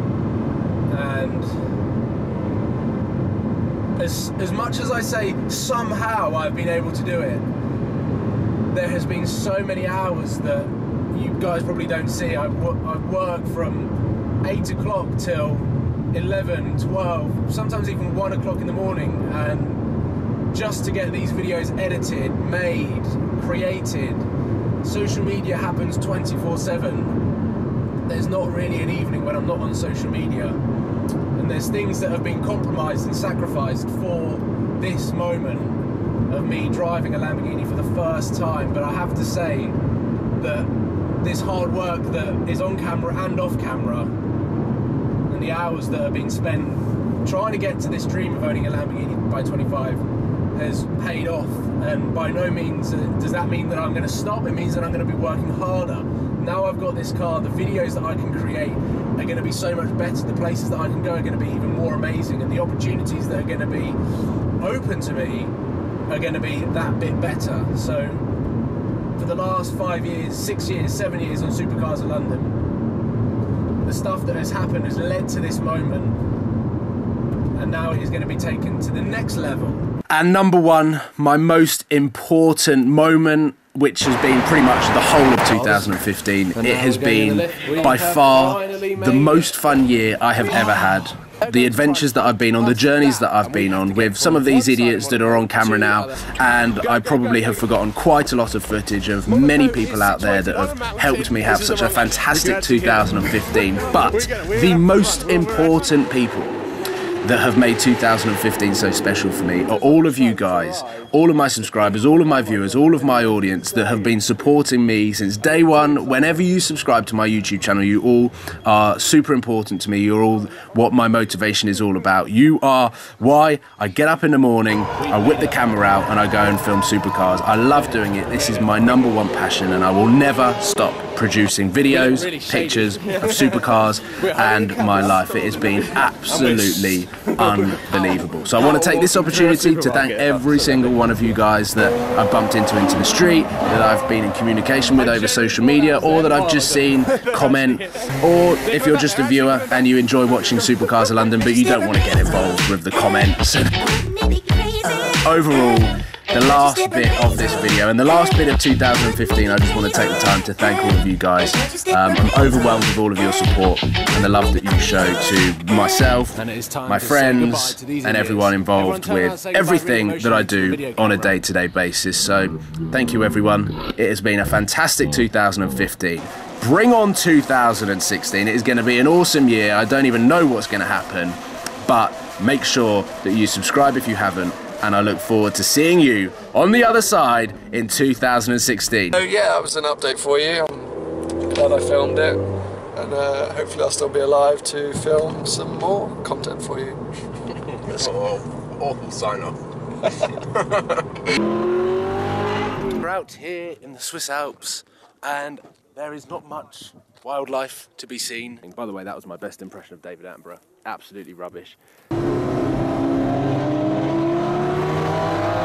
And as, as much as I say somehow I've been able to do it, there has been so many hours that you guys probably don't see. I've, I've worked from 8 o'clock till 11, 12, sometimes even 1 o'clock in the morning and just to get these videos edited, made, created. Social media happens 24 7. There's not really an evening when I'm not on social media. And there's things that have been compromised and sacrificed for this moment of me driving a Lamborghini for the first time, but I have to say that this hard work that is on camera and off camera, and the hours that have been spent trying to get to this dream of owning a Lamborghini by 25 has paid off. And by no means uh, does that mean that I'm going to stop. It means that I'm going to be working harder, now I've got this car, the videos that I can create are going to be so much better. The places that I can go are going to be even more amazing, and the opportunities that are going to be open to me are going to be that bit better. So, for the last five years, six years, seven years on Supercars of London, the stuff that has happened has led to this moment, and now it is going to be taken to the next level. And number one, my most important moment, which has been pretty much the whole of 2015. It has been by far the most fun year I have ever had. The adventures that I've been on, the journeys that I've been on with some of these idiots that are on camera now, and I probably have forgotten quite a lot of footage of many people out there that have helped me have such a fantastic 2015. But the most important people that have made 2015 so special for me are all of you guys, all of my subscribers, all of my viewers, all of my audience that have been supporting me since day one. Whenever you subscribe to my YouTube channel, you all are super important to me. You're all what my motivation is all about. You are why I get up in the morning, I whip the camera out, and I go and film supercars. I love doing it. This is my number one passion, and I will never stop producing videos, pictures of supercars, and my life. It has been absolutely unbelievable. So I want to take this opportunity to thank every single one of you guys that I've bumped into into the street, that I've been in communication with over social media, or that I've just seen comment, or if you're just a viewer and you enjoy watching Supercars of London but you don't want to get involved with the comments. Overall, the last bit of this video. And the last bit of 2015 I just want to take the time to thank all of you guys um, I'm overwhelmed with all of your support and the love that you show to myself my friends and everyone involved with everything that I do on a day-to-day -day basis. So thank you everyone. It has been a fantastic 2015 bring on 2016 it is going to be an awesome year. I don't even know what's going to happen but make sure that you subscribe if you haven't and I look forward to seeing you on the other side in 2016. So yeah, that was an update for you. I'm glad I filmed it, and uh, hopefully I'll still be alive to film some more content for you. oh, awful sign off. We're out here in the Swiss Alps, and there is not much wildlife to be seen. And By the way, that was my best impression of David Attenborough. Absolutely rubbish.